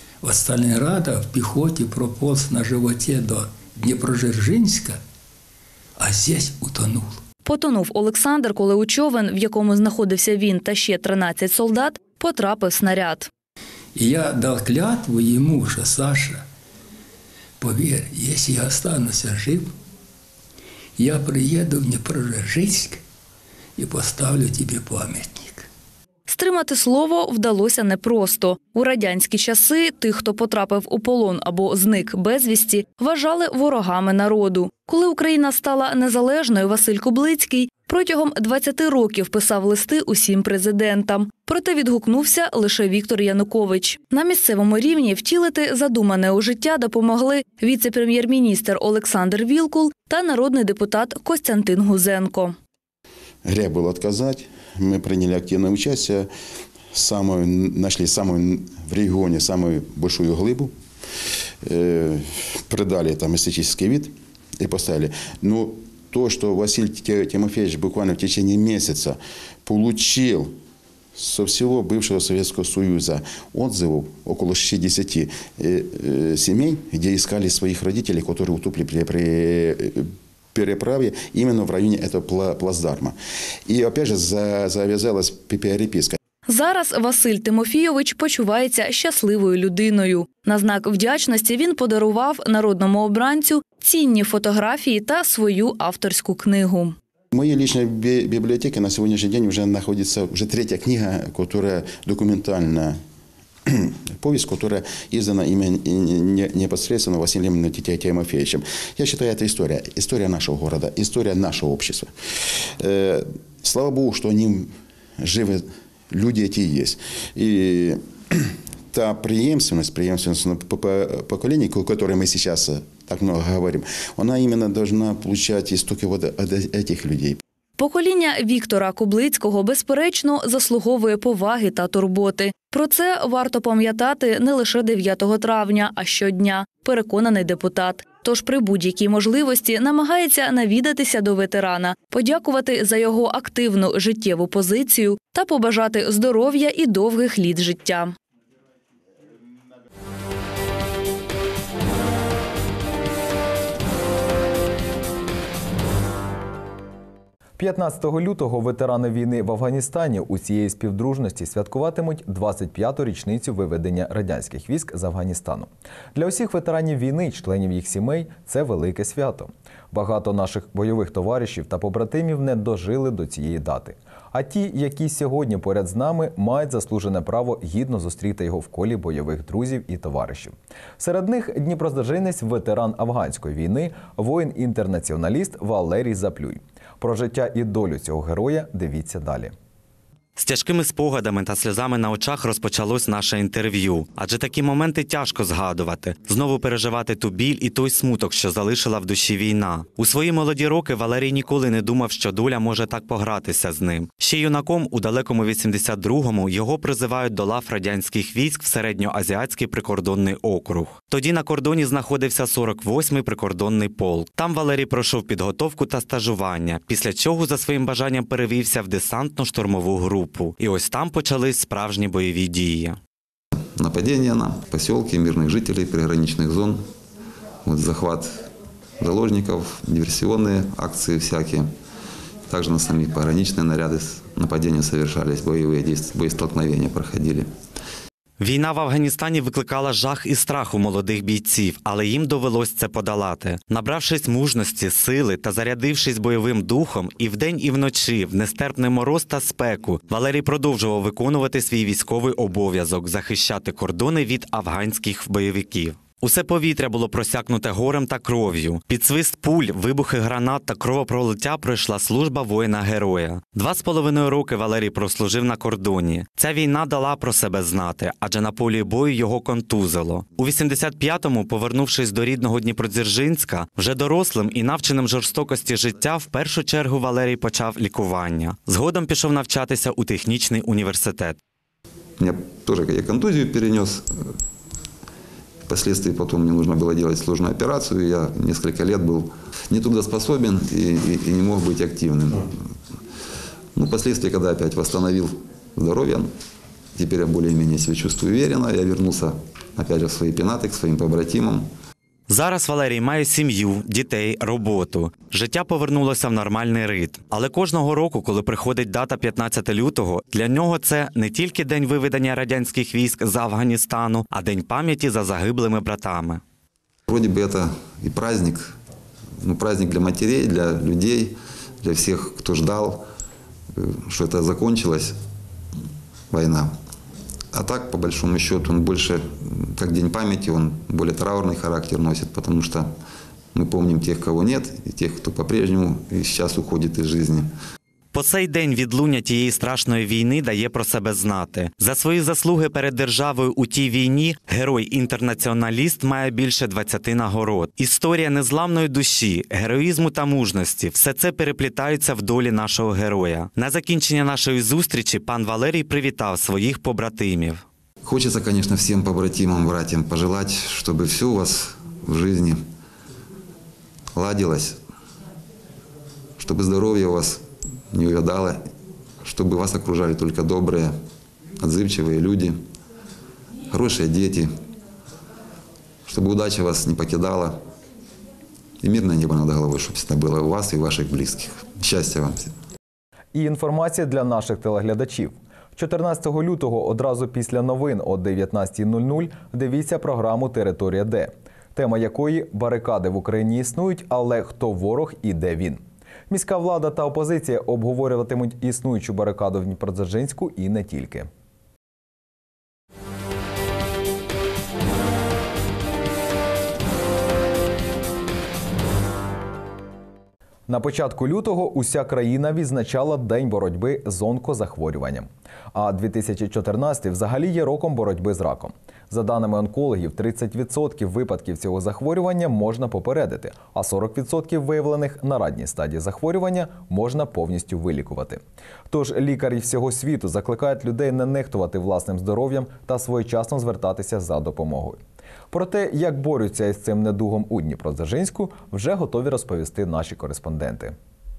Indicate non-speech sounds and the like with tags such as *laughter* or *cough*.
От Сталинграда в пехоте прополз на животе до Дніпродзержинська, а здесь утонул. Потонув Олександр, коли у човен, в якому знаходився він та ще 13 солдат, потрапив снаряд. И я дал клятву ему, что Саша, поверь, если я останусь жив, я приеду в Днепродзержинск и поставлю тебе памятник. Стримати слово вдалося непросто. У радянські часи тих, хто потрапив у полон або зник безвісті, вважали ворогами народу. Коли Україна стала незалежною, Василь Кублицький протягом 20 років писав листи усім президентам. Проте відгукнувся лише Віктор Янукович. На місцевому рівні втілити задумане у життя допомогли віце-прем'єр-міністр Олександр Вілкул та народний депутат Костянтин Гузенко. Грех было отказать мы приняли активное участие, самую, нашли самую в регионе самую большую глыбу, э, придали там эстетический вид и поставили. Но то, что Василий Тимофеевич буквально в течение месяца получил со всего бывшего Советского Союза отзывов около 60 э, э, семей, где искали своих родителей, которые утопли при, при э, переправе именно в районе этого пла- плацдарма. И опять же за- завязалась переписка. Зараз Василь Тимофійович почувається щасливою людиною. На знак вдячності він подарував народному обранцю цінні фотографії та свою авторську книгу. В моей личной библиотеке на сегодняшний день уже находится уже третья книга, которая документальная *clears throat* повесть, которая издана именно непосредственно Василием Никитей Тимофеевичем. Я считаю, это история. История нашего города, история нашего общества. Э, слава Богу, что они живы, люди эти есть. И *clears throat* та преемственность, преемственность поколений, о которой мы сейчас э, так много говорим, она именно должна получать истоки вот от этих людей. Покоління Віктора Кублицького, безперечно, заслуговує поваги та турботи. Про це варто пам'ятати не лише 9 травня, а щодня, переконаний депутат. Тож при будь-якій можливості намагається навідатися до ветерана, подякувати за його активну життєву позицію та побажати здоров'я і довгих літ життя. 15 лютого ветерани війни в Афганістані у цієї співдружності святкуватимуть 25-ту річницю виведення радянських військ з Афганістану. Для усіх ветеранів війни, членів їх сімей, це велике свято. Багато наших бойових товаришів та побратимів не дожили до цієї дати. А ті, які сьогодні поряд з нами, мають заслужене право гідно зустріти його в колі бойових друзів і товаришів. Серед них Дніпроздержинець, ветеран афганської війни, воїн-інтернаціоналіст Валерій Заплюй. Про життя і долю цього героя дивіться далі. З тяжкими спогадами та сльозами на очах розпочалось наше інтерв'ю. Адже такі моменти тяжко згадувати, знову переживати ту біль і той смуток, що залишила в душі війна. У свої молоді роки Валерій ніколи не думав, що доля може так погратися з ним. Ще юнаком у далекому 82-му його призивають до лав радянських військ в середньоазіатський прикордонний округ. Тоді на кордоні знаходився 48-й прикордонний полк. Там Валерій пройшов підготовку та стажування, після чого за своїм бажанням перевівся в десантно-штурмову групу групу. І ось там почались справжні бойові дії. Нападение на поселки мирних жителів приграничних зон, вот захват заложников, диверсионные акції. всякие. Также на самі пограничні наряди, нападения совершались, боевые действия, боестолкновения проходили. Війна в Афганістані викликала жах і страх у молодих бійців, але їм довелось це подолати. Набравшись мужності, сили та зарядившись бойовим духом, і вдень, і вночі, в нестерпний мороз та спеку, Валерій продовжував виконувати свій військовий обов'язок захищати кордони від афганських бойовиків. Усе повітря було просякнуте горем та кров'ю. Під свист пуль, вибухи гранат та кровопролиття пройшла служба воїна-героя. Два з половиною роки Валерій прослужив на кордоні. Ця війна дала про себе знати, адже на полі бою його контузило. У 85-му, повернувшись до рідного Дніпродзержинська, вже дорослим і навченим жорстокості життя, в першу чергу Валерій почав лікування. Згодом пішов навчатися у технічний університет. Меня тоже я контузию перенес. Впоследствии потом мне нужно было делать сложную операцию. Я несколько лет был нетрудоспособен и, и, и не мог быть активным. Ну, впоследствии, когда опять восстановил здоровье, теперь я более-менее себя чувствую уверенно, я вернулся опять же в свои пенаты, к своим побратимам. Зараз Валерій має сім'ю, дітей, роботу. Життя повернулося в нормальний ритм. Але кожного року, коли приходить дата 15 лютого, для нього це не тільки день виведення радянських військ з Афганістану, а день пам'яті за загиблими братами. Вроді би це і праздник, ну праздник для матерей, для людей, для всіх, хто ждав, що э, це закінчилась війна. А так, по большому счету, он больше, как День памяти, он более траурный характер носит, потому что мы помним тех, кого нет, и тех, кто по-прежнему и сейчас уходит из жизни. По цей день відлуння тієї страшної війни дає про себе знати. За свої заслуги перед державою у тій війні герой-інтернаціоналіст має більше 20 нагород. Історія незламної душі, героїзму та мужності все це переплітаються в долі нашого героя. На закінчення нашої зустрічі пан Валерій привітав своїх побратимів. Хочется, конечно, всем побратимам, братьям пожелать, чтобы все у вас в жизни ладилось, чтобы здоровье у вас не угадала, чтобы вас окружали только добрые, отзывчивые люди, хорошие дети, чтобы удача вас не покидала, и мирное небо над головой, чтобы всегда было у вас и ваших близких. Щастя вам всім. І інформація для наших телеглядачів. 14 лютого одразу після новин о 19.00 дивіться програму Територія Д, тема якої барикади в Україні існують, але хто ворог і де він. Міська влада та опозиція обговорюватимуть існуючу барикаду в Дніпродзержинську і не тільки. На початку лютого уся країна відзначала День боротьби з онкозахворюванням. А 2014 взагалі є роком боротьби з раком. За даними онкологів, 30% випадків цього захворювання можна попередити, а 40% виявлених на ранній стадії захворювання можна повністю вилікувати. Тож лікарі всього світу закликають людей не нехтувати власним здоров'ям та своєчасно звертатися за допомогою. Про те, як борються із цим недугом у Дніпродзержинську, вже готові розповісти наші кореспонденти.